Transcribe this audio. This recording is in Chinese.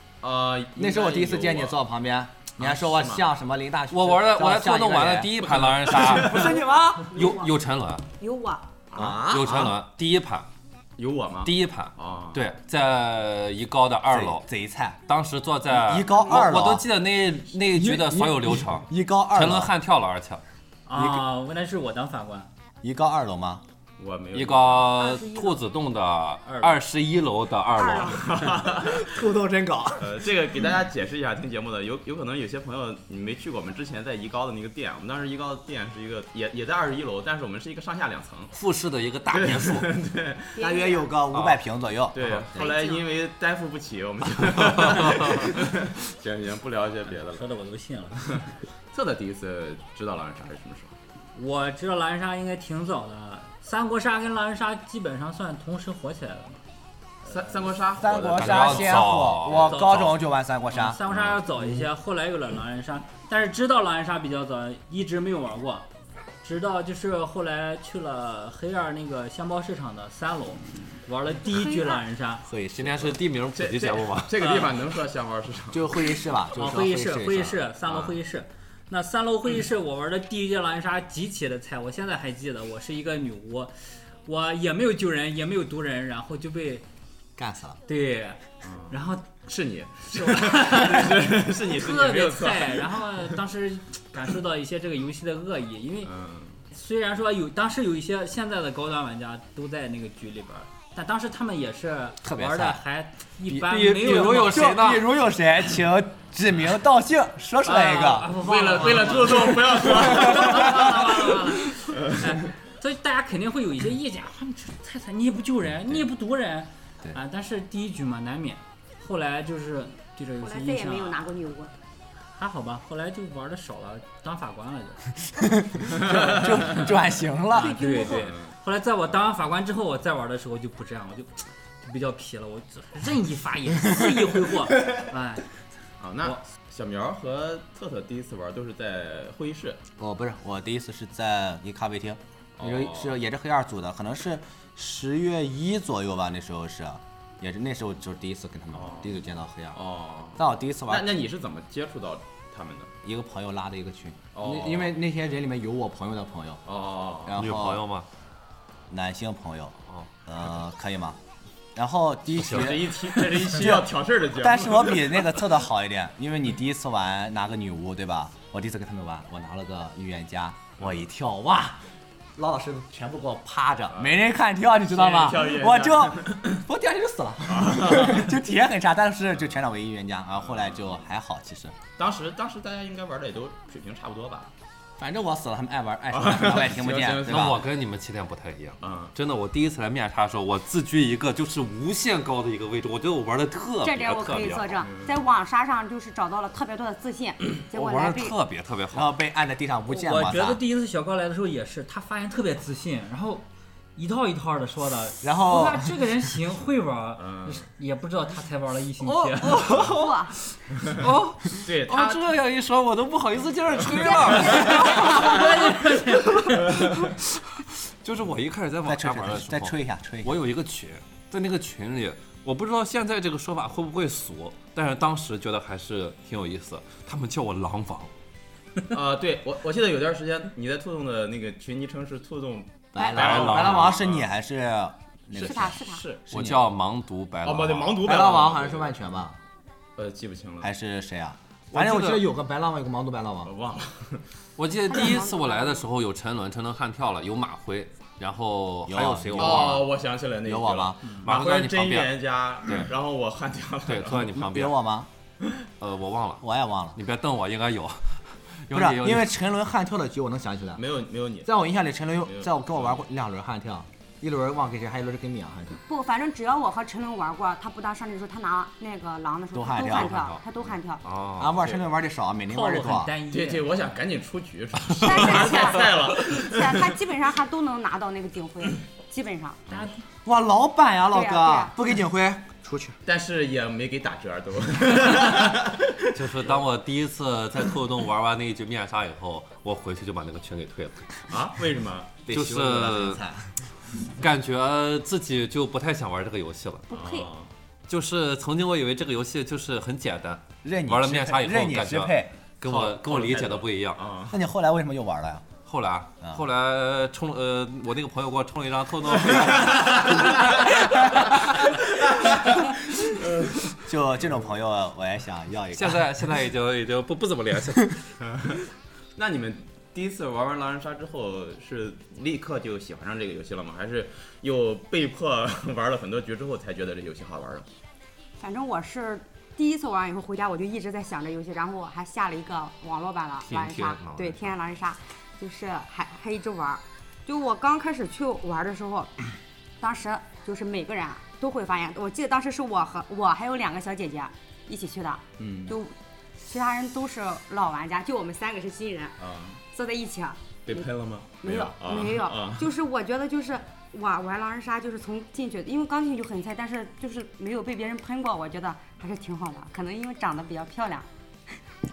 呃，那是我第一次见你应该有坐我旁边，你还说我啊是吗像什么林大学，我玩的我在像拖动玩的一第一盘狼人杀， 不是你吗？ 有有沉沦，有我，我啊，有沉沦，第一盘有我吗？第一盘，哦，对，在一高的个二人楼，贼贼菜，当时坐在嗯一高我二楼我都记得那那一局的所有流程，一高二啊沉沦楼，悍跳了，而且 啊，那是我当法官，一高二楼吗？我没有一高21兔子洞的二楼二十一楼的二二楼了，，兔洞真搞，呃，这个给大家解释一下，听节目的有有可能有些朋友你没去过我们之前在宜高的那个店，我们当时宜高的店是一个也也在二十一楼，但是我们是一个上下两层。复式的一个大 别墅，大约有个五百平左右。啊对，后哎来因为担负不起，我们就 行行不聊一些别的了。说的我都信了。策策第一次知道狼人杀是什么时候？我知道狼人杀应该挺早的，三国杀跟狼人杀基本上算同时火起来的嘛。三三国杀火的，三国感觉杀要先早火，我早高早中就玩三国嗯杀，三国杀要早一些，后来有了狼人杀，但是知道狼人杀比较早，一直没有玩过。直到就是后来去了黑二那个香包市场的三楼，玩了第一局狼人杀。所以今天是地名普这及节目啊嘛，这这个地方能说香花市场？就会议室吧，就啊，是说会会议室，会议议，室，三楼啊会议室。那三楼会议室，我玩的第一届狼人杀极其的菜，我现在还记得，我是一个女巫，我也没有救人，也没有毒人，然后就被干死了。对，然后是 你，是我是是你是你特没别有错。菜，然后当时感受到一些这个游戏的恶意，因为嗯，虽然说有当时有一些现在的高端玩家都在那个局里边儿，但当时他们也是特别玩的菜还一比般，比没比有如有谁呢比如有谁，请指名道姓说出来一个。啊为了为了做。助动不要说。哎所以大家肯定会有一些意见，啊，你这太惨，你也不救人，你也不毒人，对啊，但是第一局嘛难免，后来就是对这个游后戏来再印也没有象拿过女嗯巫。还好吧，后来就玩的少了，当法官了就。就 转型了。啊，对对嗯。后来在我当完法官之后，我再玩的时候就不这样，我就就比较皮了，我就任意发言，肆意挥霍，哎，好，那我小苗和特特第一次玩都是在会议室， 我不是，我第一次是在一咖啡厅，那时候哦是也是黑二组的，可能是十月一左右吧，那时候是，也是那时候就是第一次跟他们玩哦，第一次见到黑二。哦，但我第一次那玩，那你是怎么接触到他们的？一个朋友拉的一个群，哦因因为那些人里面有我朋友的朋友，哦，然女朋友后嘛，男性朋友，哦，呃，可以吗？然后第一局这，是一 期这是一期啊要挑事儿的节目。但是我比那个测的好一点， 因为你第一次玩拿个女巫对吧？我第一次跟他们玩，我拿了个预言家，我一跳哇，老老实实全部给我趴着，没人看跳，你知道谁吗跳预言？家我就 我第二天就死了， 就体验很差，但是就全场唯一预言家，啊然后后来就还好，其实当时当时大家应该玩的也都水平差不多吧？反正我死了，他们爱玩爱什么我也听不见行，行对那我吧？跟你们起点不太一样。嗯，真的，我第一次来面茶的时候，我自居一个就是无限高的一个位置，我觉得我玩的特别这点我特可以别好作，嗯证，在网杀上就是找到了特别多的自信，结果我玩来的这特别特别然好。后被按在地上无间我摩觉得擦，第一次小高来的时候也是，他发言特别自信，然后一套一套的说的，然我后看这个人行，会玩儿，嗯也不知道他才玩了一星期。哇，哦，对 哦，他这样一说，我都不好意思接着吹了。 就是我一开始在再网吹上吹玩的时再候，吹一下，吹一下。我有一个群，在那个群里，我不知道现在这个说法会不会俗，但是当时觉得还是挺有意思。他们叫我狼王，啊，对我我记得有段时间你在兔洞的那个群昵称是兔洞，白白狼，狼白狼王是你还是那个是谁？他是他，是是我你叫盲毒白哦狼不王。对，盲毒白狼王好像对是万全吧？呃记不清了，还是谁啊？我反正我记记得得有个白狼王，有个盲毒白狼王我。忘了。我记得第一次我来的时候有沉沦，沉沦悍跳了，有马辉，然后还有谁我有啊忘了。哦，我想起来那一有集我了吗？马辉在辉你真旁预边，言家，对然后我悍跳了，对，坐在你旁边有。我吗？呃，我忘了，我也忘了。你别瞪我，应该有。 有不你是有，你因为沉沦悍跳的局我能想起来。没有没有你，在我印象里，沉沦没有有在我跟我玩过两轮悍跳，一轮忘给谁，还有一轮是给淼，还是 不，反正只要我和陈龙玩过，他不搭上去的时候，他拿那个狼的时候，都他悍都跳悍都悍跳跳，他都悍跳。啊？啊，玩申论玩的少，每年套玩的路多少很？单一。这这，我想赶紧出局，但是太且菜了。且他基本上还都能拿到那个警徽，基本上。哦哇，老板呀，老对呀对哥呀，不给警徽，出去。但是也没给打折 都。就是当我第一次在兔洞玩完那一局面纱以后，我回去就把那个群给退了，啊？为什么？就是菜。感觉自己就不太想玩这个游戏了。不配，哦就是曾经我以为这个游戏就是很简单，任你玩了支面配纱以后任你感支觉配。跟套我路跟我太理解多的不嗯一样。啊，那你后来为什么又玩了呀？后来啊，后来充呃，我那个朋友给我充了一张透透，就这种朋友，我也想要一个。 现在现在已经已经不不怎么联系了。 那你们第一次玩完狼人杀之后，是立刻就喜欢上这个游戏了吗？还是又被迫玩了很多局之后才觉得这游戏好玩的？反正我是第一次玩完以后回家，我就一直在想这游戏，然后我还下了一个网络版了天狼人天杀狼人杀，对，天天狼人杀，就是还还一直玩儿。就我刚开始去玩的时候， 当时就是每个人啊都会发言，我记得当时是我和我还有两个小姐姐一起去的，嗯就其他人都是老玩家，就我们三个是新人，啊，坐在一起啊，被喷了吗？没有啊，没有，啊。就是我觉得就是哇，玩狼人杀就是从进去，因为刚进去就很菜，但是就是没有被别人喷过，我觉得还是挺好的。可能因为长得比较漂亮，